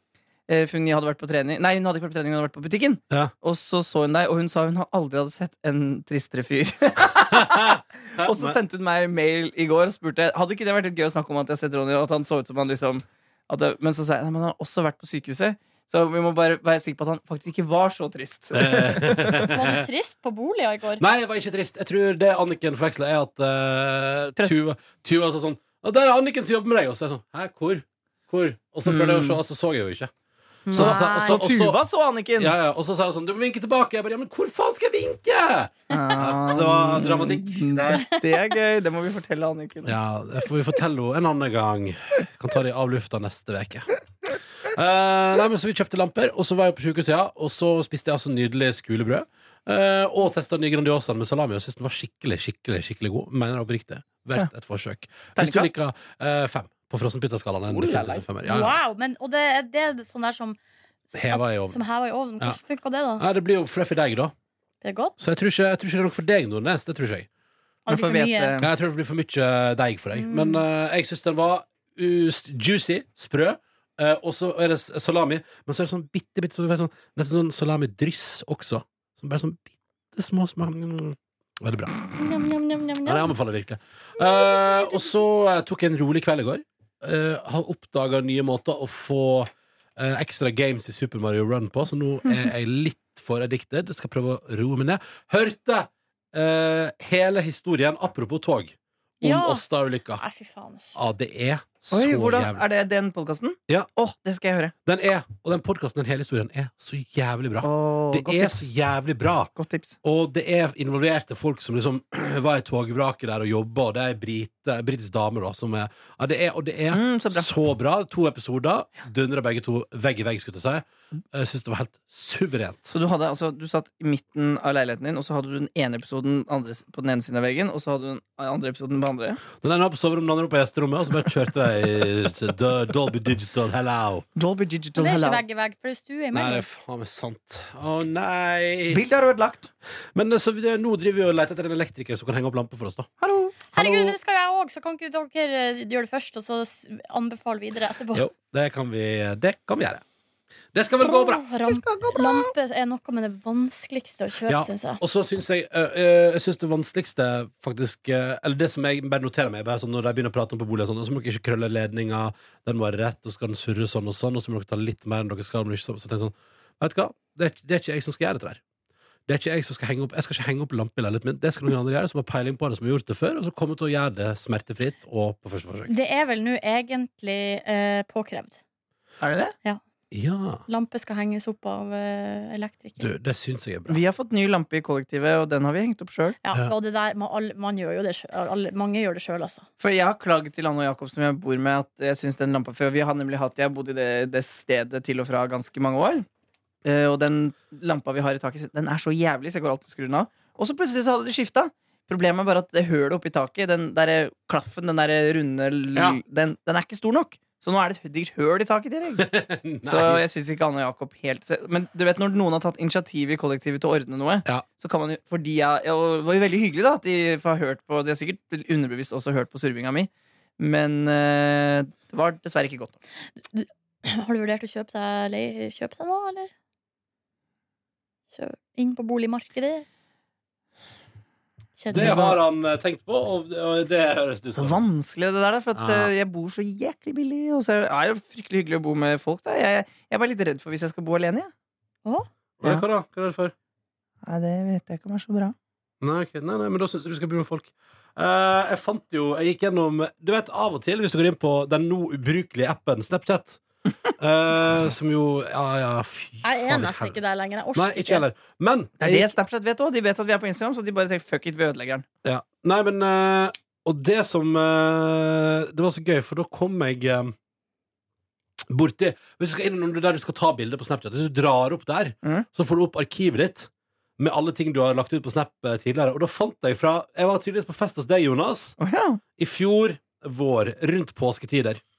Eh, for hun hadde vært på trening Nei, hun hadde ikke vært på trening, hun hadde vært på butikken. Ja. Og så så hun deg, og hun sa hun har aldri hadde sett en tristere fyr. Og så sendte hun meg mail i går og spurte Hadde ikke det vært litt gøy å snakke om at jeg har sett Ronny og at han så ut som han liksom at det, Men så sa jeg nei, men han har også vært på sykehuset, så vi må bare være sikre på at han faktisk ikke var så trist. Eh, Var du trist på boliga i går? Nei, jeg var ikke trist. Jeg tror det Anniken forveksla, er at eh, Trøtt. Tuva, Tuva sa sånn «Ja, 'Der er Anniken som jobber med deg.' Og så er jeg sånn 'Hæ, hvor?' hvor? Og så prøvde jeg å se, og så så jeg jo ikke. Så, Nei. sa- Så og så- Tuva så Anniken! ja, ja, og så sa hun sånn 'Du må vinke tilbake.' Jeg bare 'Ja, men hvor faen skal jeg vinke?' Ah. Så det var dramatikk. Det er gøy. Det må vi fortelle Anniken. Ja, det får vi fortelle henne en annen gang. Kan ta det av lufta neste uke. Eh, nei, men så Vi kjøpte lamper, og så var jeg på sykehuset, ja, og så spiste jeg altså nydelig skulebrød. eh, og testa den nye Grandiosaen med salami, og syntes den var skikkelig skikkelig, skikkelig god. Mener jeg oppriktig. Verdt et forsøk. Hvis du Terningkast? liker eh, fem på frossenpizzaskalaen, en Oh, la, la. definitivt en femmer. Ja, ja. Wow, men, og det, er- det er sånn der som Heva i ovnen. Som heva i ovnen. Hvordan funka det, da? Nei, det blir jo fluffy deig, da. Det er godt? Så jeg tror, ikke, jeg tror ikke det er noe for deg, Nordnes. Det tror ikke jeg. Vi Aldri for får mye. vete. Ja, jeg tror det blir for mye deig for deg. Men eh, jeg syns den var ust- juicy, sprø. eh, og så er det s- salami, men så er det sånn bitte, bitte sånn, sånn, Nesten sånn salamidryss også. Som bare sånn bitte små smak mm. Veldig bra. Njam, njam, njam, njam, Ja, det njam. anbefaler jeg virkelig. Eh, og så eh, tok jeg en rolig kveld i går. Eh, har oppdaga nye måter å få eh, ekstra games i Super Mario Run på, så nå Mhm. er jeg litt for addicted. Skal prøve å roe meg ned. Hørte eh, hele historien, apropos tog, om Ja. Åsta-ulykka. Nei, fy faen. ass. Ja, det er Så Oi, hvordan, jævlig. er det den podkasten? Ja. Åh, det skal jeg høre. Den er, og den podkasten, den hele historien, er så jævlig bra. Åh, det godt, er tips. så jævlig bra. godt tips. Og det er involverte folk som liksom var i togvraket der og jobba, og det er brite, britiske damer da, som er ja, det er, Og det er Mm, så så, bra. bra. To episoder. Dundra begge to vegg i vegg, skulle jeg si. Jeg syns det var helt suverent. Så du, hadde, altså, du satt i midten av leiligheten din, og så hadde du den ene episoden andre, s- på den ene siden av veggen, og så hadde du den andre episoden på andre. Den ene var på soverommet, den andre var på gjesterommet, og så bare kjørte de i s- D- Dolby Digital Hello. Dolby Men Digital det er ikke Hello. vegg i vegg, for det er stue Nei, det er imellom. faen meg sant. Å nei. Bildet er ødelagt. Men eh, så vi, nå driver vi og leter etter en elektriker som kan henge opp lamper for oss, da. Hallo. Herregud, men det skal jo jeg òg, så kan ikke dere eh, gjøre det først, og så s- anbefale videre etterpå? Jo, det kan vi, eh, det kan vi gjøre. Det skal vel gå bra. Åh, ramp- Lampe er noe med det vanskeligste å kjøpe, Ja. syns jeg. Og så syns jeg øh, øh, Jeg synes det vanskeligste faktisk øh, Eller det som jeg bare noterer meg, bare sånn når de begynner å prate om på bolig og sånn, og så må dere ikke krølle ledninga, den må være rett, og så skal den surre sånn og sånn, og så må dere ta litt mer enn dere skal. Men ikke så, så tenker jeg sånn, vet du hva, det er, ikke- det er ikke jeg som skal gjøre dette der. Det er ikke Jeg som skal henge opp Jeg skal ikke henge opp lampe i leiligheten min. Det skal noen andre gjøre, som har peiling på det, som har gjort det før, og som kommer til å gjøre det smertefritt og på første forsøk. Det er vel nå egentlig eh, påkrevd. Er det det? Ja. Lampe skal henges opp av eh, elektriker. Du, det syns jeg er bra. Vi har fått ny lampe i kollektivet, og den har vi hengt opp sjøl. Ja, Ja. og det der, man, alle- man gjør jo det sjøl. alle- Mange gjør det sjøl, altså. For jeg har klaget til Anne og Jakob, som jeg bor med, at jeg syns den lampa før Vi har nemlig hatt Jeg har bodd i det, det stedet til og fra ganske mange år. Eh, og den lampa vi har i taket, den er så jævlig, så jeg går alltid og skrur den av. Og så plutselig så hadde det skifta. Problemet er bare at det hølet oppi taket, den der klaffen, den der runde l- Ja. den, den er ikke stor nok. Så nå er det et digert høl i taket i tillegg. Så Nei. jeg syns ikke Anne og Jakob helt se- Men du vet når noen har tatt initiativ i kollektivet til å ordne noe, Ja. så kan man jo Fordi jeg ja, og Det var jo veldig hyggelig, da, at de har hørt på De har sikkert underbevisst også hørt på survinga mi, men eh, det var dessverre ikke godt nok. Har du vurdert å kjøpe deg, lei- kjøpe deg noe, eller? Kjø inn på boligmarkedet? Det Kjedelig. har han eh, tenkt på, og, og det høres ut Så som. vanskelig det der, da, for at Ja. eh, jeg bor så jæklig billig, og så er det jo fryktelig hyggelig å bo med folk, da. Jeg, jeg er bare litt redd for hvis jeg skal bo alene, jeg. Ja, hva da? Hva er det for? Nei, det vet jeg ikke om er så bra. Nei, ok. nei, nei, men da syns jeg du skal bo med folk. Eh, jeg fant jo Jeg gikk gjennom Du vet, av og til, hvis du går inn på den nå ubrukelige appen Snapchat, eh, som jo Ja, ja, fy Jeg er faen i nesten helvete. ikke der lenger. Jeg Nei, orker ikke ikke. heller. Men Det er det Snapchat vet òg. De vet at vi er på Instagram, så de bare tenker fuck it, vi ødelegger den. Ja. Nei, men eh, Og det som eh, Det var så gøy, for da kom jeg eh, borti Hvis du skal inn innom det der du skal ta bilde på Snapchat, hvis du drar opp der, Mhm. så får du opp arkivet ditt med alle ting du har lagt ut på Snap eh, tidligere. Og da fant jeg fra Jeg var tydeligvis på fest hos deg, Jonas, Å ja. i fjor vår, rundt påsketider.